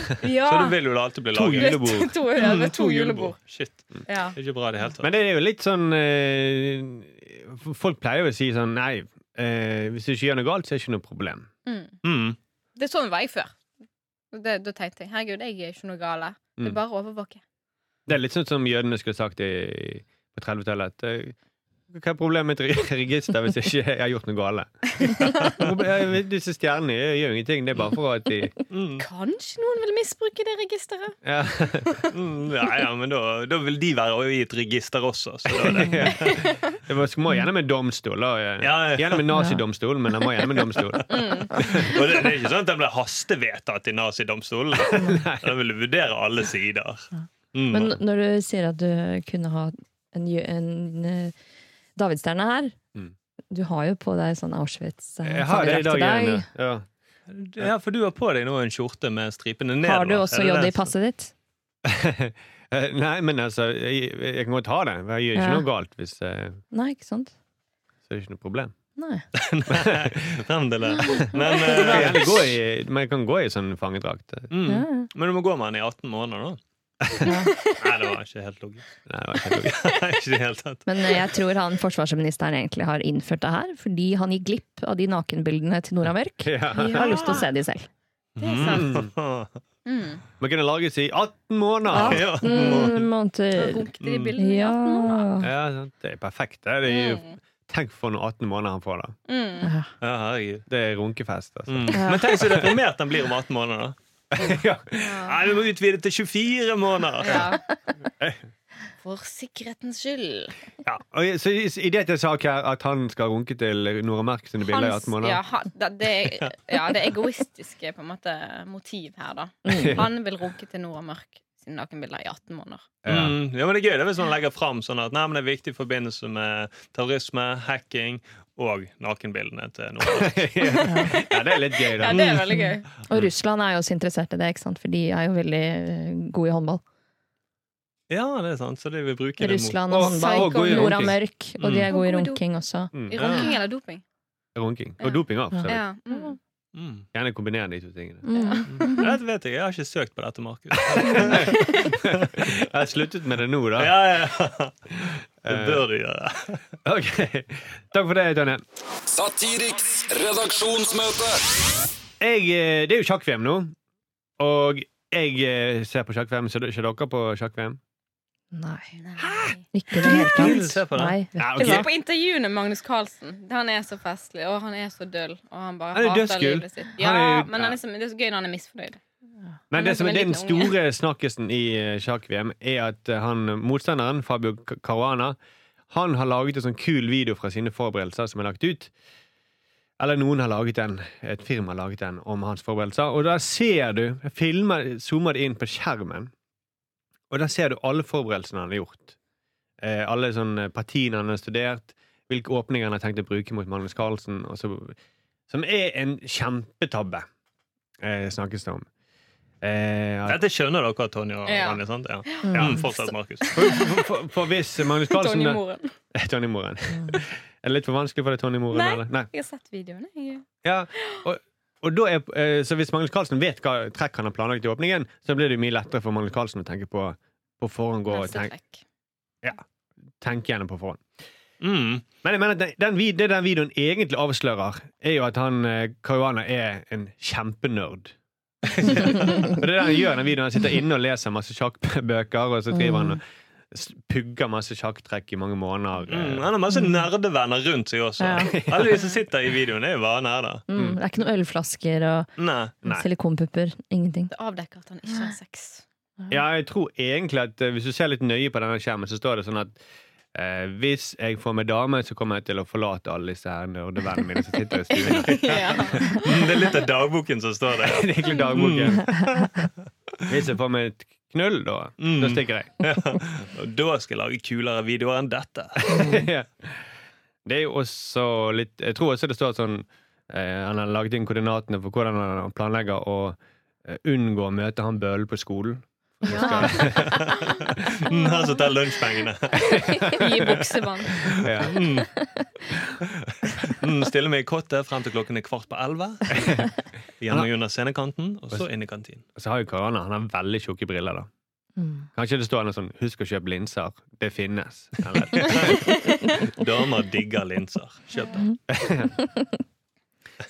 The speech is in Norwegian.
ja. Så det vil jo da alltid bli To lagret. julebord. To, to, ja, det er to julebord. Shit. Ja. Det er ikke bra i det hele tatt. Men det er jo litt sånn eh, Folk pleier jo å si sånn Nei, eh, hvis du ikke gjør noe galt, så er det ikke noe problem. Mm. Mm. Det er sånn var jeg før. Det, da tenkte jeg herregud, jeg er ikke noe gale. Det Mm. er bare å overvåke. Det er litt sånn som jødene skulle sagt i, på 30-tallet. at, eh, Hva er problemet med et register hvis jeg ikke har gjort noe galt? Proble- eh, Disse stjernene gjør gjør jo ingenting. Det er bare for at de Mm. Kanskje noen vil misbruke det registeret? ja. Mm. Ja, ja, men da, da vil de være i et register også. Så da er det. Det var- må gjennom en domstol. da. Ja, ja. Gjennom en nazidomstol, men den må gjennom en domstol. Og det, det er ikke sånn at den ble hastevedtatt i nazidomstolen. Den ville vurdere alle sider. Mm. Men når du sier at du kunne ha en, jø- en eh, davidsstjerne her Mm. Du har jo på deg sånn Auschwitz. eh, Jeg har det i dag, eh, fadderdrakt til Janne. deg. Ja. ja, for du har på deg nå en skjorte med stripene ned. Har du da. også Er det jod det i passet ditt? Eh, Nei, men altså, jeg, jeg kan godt ha det. Jeg gjør ikke Ja. noe galt, hvis, eh, Nei, ikke sant? så er det ikke noe problem. Nei. som- Fremdeles. Men, Jeg kan eh, gjerne gå i, men jeg kan gå i sånn fangedrakt. Ja, mm. ja. men du må gå med den i 18 måneder, da. Ja. Nei, det var ikke helt logisk. Nei, det var ikke noe. Nei, ikke i det hele tatt. Men eh, jeg tror han forsvarsministeren egentlig har innført det her fordi han gikk glipp av de nakenbildene til Nora Mørk. Ja. Jeg har lyst til å se de selv. Det er sant. Mm. Man kunne lages i 18 måneder. Ja. 18 Mm, måneder. Runkte de bildene i Ja. 18 måneder? Ja, sant. Det er perfekt. Det er det. er jo- Tenk for noen 18 måneder han får. da Mm. Mm. Ja. Ja, herregud. Det er runkefest. altså Mm. Men tenk så deprimert han blir om 18 måneder. da. Mm. ja. Nei, Vi må utvide til 24 måneder! Ja. For sikkerhetens skyld. Ja. Og så i- I det at jeg sa her at han skal runke til Nora Merk sine bilder i Hans- 18 måneder ja, han- da- det, er- ja, det egoistiske på en måte motiv her, da. Han vil runke til Nora Mørk sine nakenbilder i 18 måneder. Ja. Mm. Ja, men Det er gøy det er hvis man legger fram sånn at nei, men det er viktig i forbindelse med terrorisme, hacking og nakenbildene til noen. ja, det er litt gøy, da. Ja, det er veldig gøy. Og Russland er jo også interessert i det, ikke sant? for de er jo veldig eh, gode i håndball. Ja, det er sant. Så det vil bruke det mot Russland Og- og og god håndball. i Nora runking. Mørk, og de er Mm. gode Og god i i runking også. Mm. I Runking eller doping? Runking. Og doping òg. Ja. Ja. Mm. mm. Gjerne kombinere de to tingene. Mm. Det vet jeg. Jeg har ikke søkt på dette, Markus. Jeg har sluttet med det nå, da. Ja, ja, ja. Eh, Det bør du gjøre. Ok. Takk for det, Tonje. Satiriks redaksjonsmøte. Jeg, eh, det er jo sjakk-VM nå, og jeg eh, ser på sjakk-VM. Ser ser dere på sjakk-VM? Nei, Nei. ikke i det hele tatt. Vil du se på det? Nei, Ja, Jeg så ok. på intervjuet med Magnus Carlsen. Han er så festlig, og han er så døll. Og han bare Han er hater dødsgull. livet sitt. Han er Ja, jo- men han er så, det er så gøy når han er misfornøyd. Men Han er det som som er en den liten unge. store snakkesen i eh, sjakk-VM, er at eh, han, motstanderen, Fabio Ca- Caruana, han har laget en sånn kul video fra sine forberedelser som er lagt ut. Eller noen har laget den, et firma har laget den om hans forberedelser. Og da ser du, jeg filmer, zoomer det inn på skjermen, og der ser du alle forberedelsene han har gjort. Eh, alle sånne partiene han har studert, hvilke åpninger han har tenkt å bruke mot Magnus Carlsen, og så, som er en kjempetabbe, eh, snakkes det om. Eh, at- Dette skjønner dere, Tonje og Ja. Ronny. sant? Ja. Mm. Ja, fortsett, Markus. for, for, for, for hvis Magnus Carlsen Tonje Moren. Eh, Tonje Moren. er det litt for vanskelig for deg, Tonje Moren? Mm. Nei. Eller? Nei. Jeg har sett videoene. Jeg. Ja, og, og da er, eh, så hvis Magnus Carlsen vet hva trekk han har planlagt i åpningen, så blir det jo mye lettere for Magnus Carlsen å tenke på på forhånd. Gå, og Neste tenk, trekk. tenke gjennom på forhånd. Mm. Men jeg mener at den, den, vid- det den videoen egentlig avslører, er jo at han eh, Caruana er en kjempenerd. og det er det han gjør i den videoen. Han sitter inne og leser masse sjakkbøker, og så driver han Mm. og s- pugger masse sjakktrekk i mange måneder. eh. Mm. Han har masse nerdevenner rundt seg også. Ja. Alle de som sitter i videoen, er jo bare nerder. Mm. Det er ikke noen ølflasker og Nei. Nei. silikonpupper. Ingenting. Det avdekker at han ikke har sex. Ja, jeg tror egentlig at eh, Hvis du ser litt nøye på denne skjermen, så står det sånn at eh, hvis jeg får meg dame, så kommer jeg til å forlate alle disse her nerdevennene mine som sitter og skriver. Det ja. Mm, Det er litt av dagboken som står der. er egentlig dagboken. Hvis jeg får meg et knull, da, Mm. da stikker jeg. Og da skal jeg lage kulere videoer enn dette. Ja. Det er jo også litt Jeg tror også det står sånn eh, Han har laget inn koordinatene for hvordan han planlegger å eh, unngå å møte han bølen på skolen. Ja. Mm, Han som tar lunsjpengene. I buksebånd. Ja. Mm. Mm, Stille meg i kottet frem til klokken er kvart på elleve. Gjennom under scenekanten, og så inn i kantinen. Og så har jo Karana han har veldig tjukke briller. da Mm. Kanskje det står noe sånn 'husk å kjøpe linser'. Det finnes. Eller, Damer digger linser. Kjøp det.